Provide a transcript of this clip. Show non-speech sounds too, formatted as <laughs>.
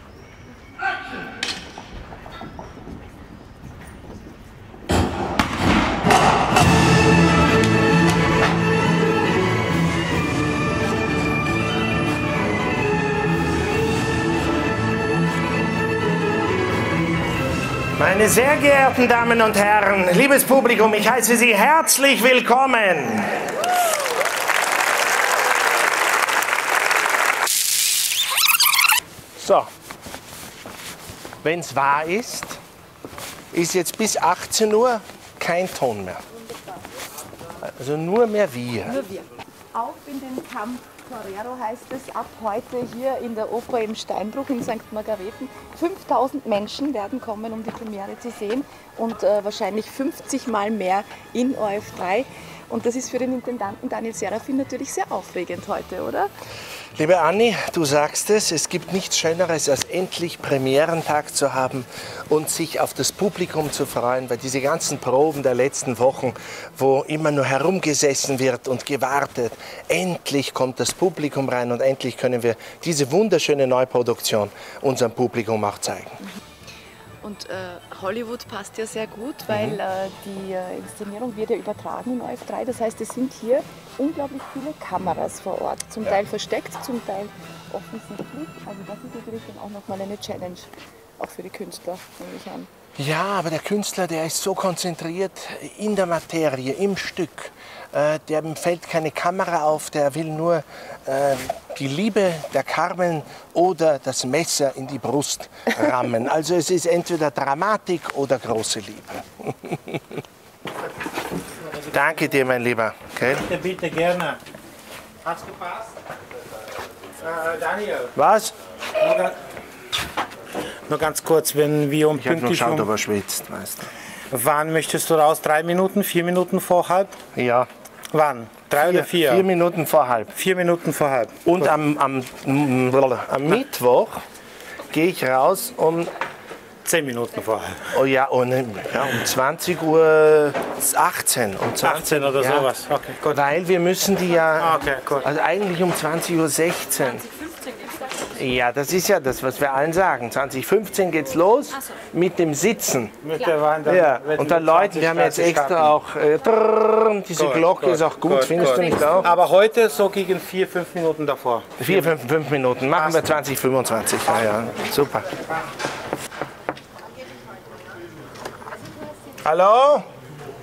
Meine sehr geehrten Damen und Herren, liebes Publikum, ich heiße Sie herzlich willkommen. So, wenn es wahr ist, ist jetzt bis 18 Uhr kein Ton mehr. Also nur mehr wir. Nur wir. Auf in den Kampf Torero heißt es ab heute hier in der Oper im Steinbruch in St. Margareten. 5000 Menschen werden kommen, um die Premiere zu sehen und äh, wahrscheinlich 50 Mal mehr in OF3. Und das ist für den Intendanten Daniel Serafin natürlich sehr aufregend heute, oder? Liebe Anni, du sagst es, es gibt nichts Schöneres, als endlich Premierentag zu haben und sich auf das Publikum zu freuen, weil diese ganzen Proben der letzten Wochen, wo immer nur herumgesessen wird und gewartet, endlich kommt das Publikum rein und endlich können wir diese wunderschöne Neuproduktion unserem Publikum auch zeigen. Und äh, Hollywood passt ja sehr gut, weil Mhm. äh, die äh, Inszenierung wird ja übertragen in OF3. Das heißt, es sind hier unglaublich viele Kameras vor Ort. Zum Teil versteckt, zum Teil offensichtlich. Also das ist natürlich dann auch nochmal eine Challenge, auch für die Künstler, nehme ich an. Ja, aber der Künstler, der ist so konzentriert in der Materie, im Stück. Äh, dem fällt keine Kamera auf, der will nur äh, die Liebe der Carmen oder das Messer in die Brust rammen. <laughs> Also es ist entweder Dramatik oder große Liebe. <laughs> Danke dir, mein Lieber. Okay. Bitte, bitte, gerne. Hat's gepasst? Äh, Daniel, Was? ganz, nur ganz kurz, wenn wir um Ich habe noch pünktlich geschaut, um, schwitzt. Weißt Wann möchtest du raus? Drei Minuten, vier Minuten vor halb? du. Ja, Wann? Drei oder vier? vier Minuten vor halb. Vier Minuten vor halb. Und am, am, am Mittwoch gehe ich raus um Zehn Minuten vor halb. Oh ja, und, ja, um 20 Uhr 18. Um 20, 18 oder ja, sowas. Okay, gut. Weil wir müssen die ja, Ah, okay, gut. also eigentlich um 20 Uhr 16. Ja, das ist ja das, was wir allen sagen. 2015 geht's los mit dem Sitzen. Mit der Wand, dann Ja, unter mit Leuten, 20, wir haben jetzt 30 extra auch, äh, trrrr, diese Gut, Glocke gut, ist auch gut, gut, findest gut. du nicht auch? Aber heute so gegen vier, fünf Minuten davor. Vier, fünf, fünf Minuten, machen wir 20, 25. Ja, ja, super. Hallo?